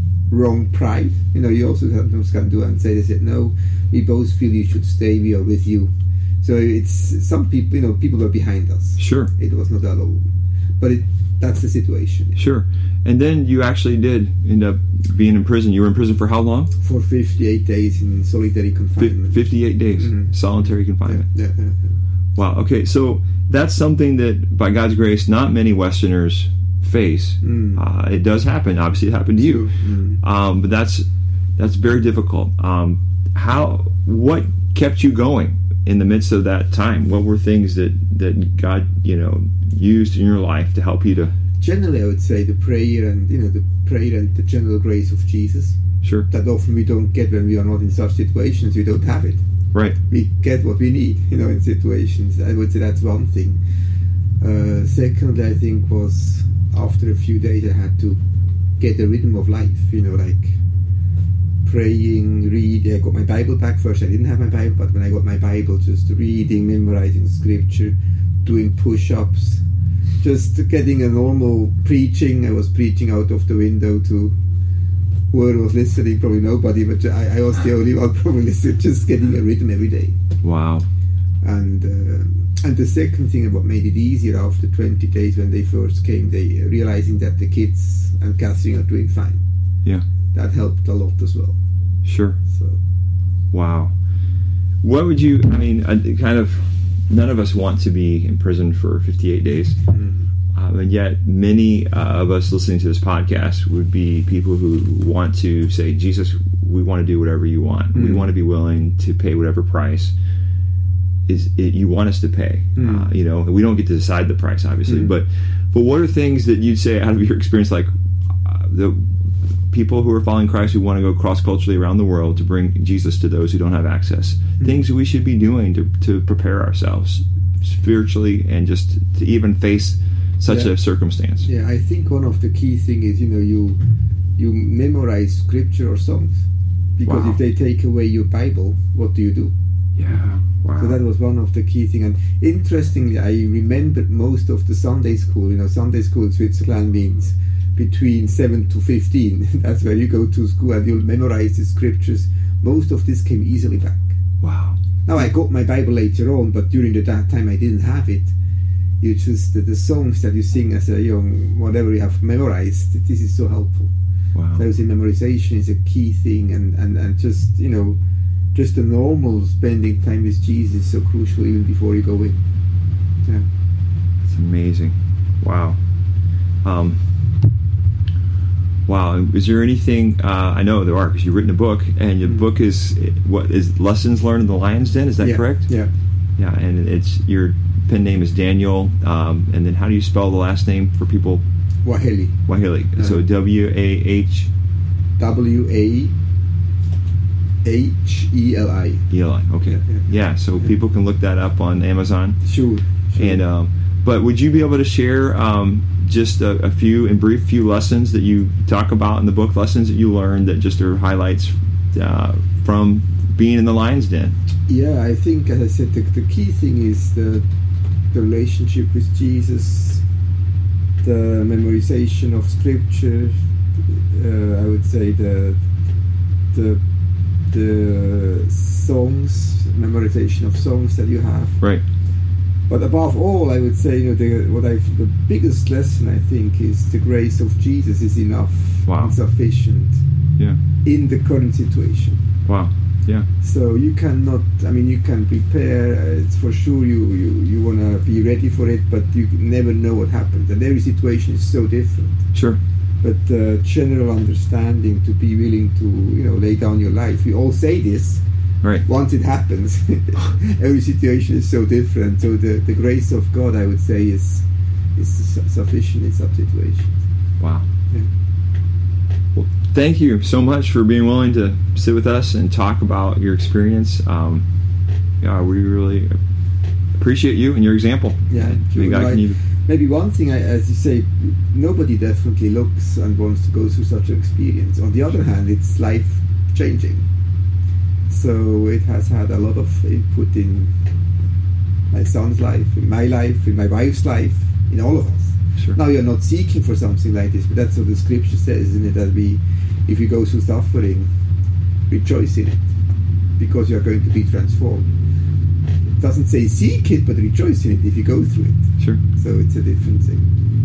wrong pride? You know, you also sometimes can do and say they said, no, we both feel you should stay. We are with you. So it's some people, you know, people are behind us. sure, It was not alone, but it, that's the situation. sure. And then you actually did end up being in prison. You were in prison for how long? For 58 days in solitary confinement. 58 days, Mhm. solitary confinement. yeah, yeah, yeah. Wow. Okay. So that's something that, by God's grace, not many Westerners face. Mm. Uh, it does happen. Obviously, it happened to you. Mm. Um, but that's that's very difficult. Um, how? What kept you going in the midst of that time? What were things that that God, you know, used in your life to help you to? Generally, I would say the prayer and you know the prayer and the general grace of Jesus. Sure. That often we don't get when we are not in such situations. We don't have it. Right. we get what we need, you know, in situations. I would say that's one thing. Uh, secondly, I think was after a few days I had to get the rhythm of life, you know, like praying, reading. I got my Bible back first. I didn't have my Bible, but when I got my Bible, just reading, memorizing scripture, doing push-ups, just getting a normal preaching. I was preaching out of the window to whoever was listening, probably nobody, but I, I was the only one probably listening, just getting a rhythm every day. Wow. And uh, and the second thing, what made it easier after 20 days when they first came, they uh, realizing that the kids and Catherine are doing fine. Yeah. That helped a lot as well. Sure. So Wow. What would you? I mean, uh, kind of. None of us want to be in prison for 58 days. mm, Um, and yet, many uh, of us listening to this podcast would be people who want to say, Jesus, we want to do whatever you want. We Mm. want to be willing to pay whatever price is it, you want us to pay. Mm. Uh, you know, we don't get to decide the price, obviously. Mm. But but what are things that you'd say out of your experience, like uh, the people who are following Christ who want to go cross culturally around the world to bring Jesus to those who don't have access? Things we should be doing to to prepare ourselves spiritually and just to even face such Yeah. a circumstance. yeah, I think one of the key thing is you know you you memorize scripture or songs because Wow. if they take away your Bible, what do you do? Yeah. Wow. So that was one of the key things. And interestingly, I remembered most of the Sunday school. You know, Sunday school in Switzerland means between 7 to 15. That's where you go to school and you'll memorize the scriptures. Most of this came easily back. wow. Now, I got my Bible later on, but during the, that time I didn't have it. You just, the, the songs that you sing as a young, whatever you have memorized, this is so helpful. Wow. So I would say memorization is a key thing, and, and, and just you know, just the normal spending time with Jesus is so crucial even before you go in. Yeah. It's amazing. Wow. Um, wow. Is there anything? Uh, I know there are because you've written a book, and your Mhm. book is what is lessons learned in the Lions Den. Is that yeah. correct? Yeah. Yeah. And it's your pen name is Daniel. Um, and then how do you spell the last name for people? Waheli. Wahili. So Uh-huh. W A H W A H E L I. E L I. Okay. Yeah, yeah. Yeah. So people can look that up on Amazon. Sure. sure. And um, but would you be able to share um, just a, a few, in brief, few lessons that you talk about in the book, lessons that you learned that just are highlights uh, from being in the lion's den? Yeah, I think, as I said, the, the key thing is the, the relationship with Jesus, the memorization of scripture, uh, I would say the the the songs, memorization of songs that you have. Right. But above all, I would say, you know, the, what I the biggest lesson I think is the grace of Jesus is enough Wow. and sufficient Yeah. in the current situation. Wow. Yeah. So you cannot. I mean, you can prepare. Uh, it's for sure you you, you want to be ready for it, but you never know what happens, and every situation is so different. Sure. But uh, general understanding to be willing to you know lay down your life. We all say this. Right. Once it happens, every situation is so different. So the, the grace of God, I would say, is is sufficient in some situations. Wow. Yeah. Well, thank you so much for being willing to sit with us and talk about your experience. Um, yeah, we really appreciate you and your example. Yeah, And you. God Like- Maybe one thing, I, as you say, nobody definitely looks and wants to go through such an experience. On the other hand, it's life changing. So it has had a lot of input in my son's life, in my life, in my wife's life, in all of us. Sure. Now you're not seeking for something like this, but that's what the scripture says, isn't it? That we, if you go through suffering, rejoice in it, because you're going to be transformed. It doesn't say seek it, but rejoice in it if you go through it. Sure. So it's a different thing.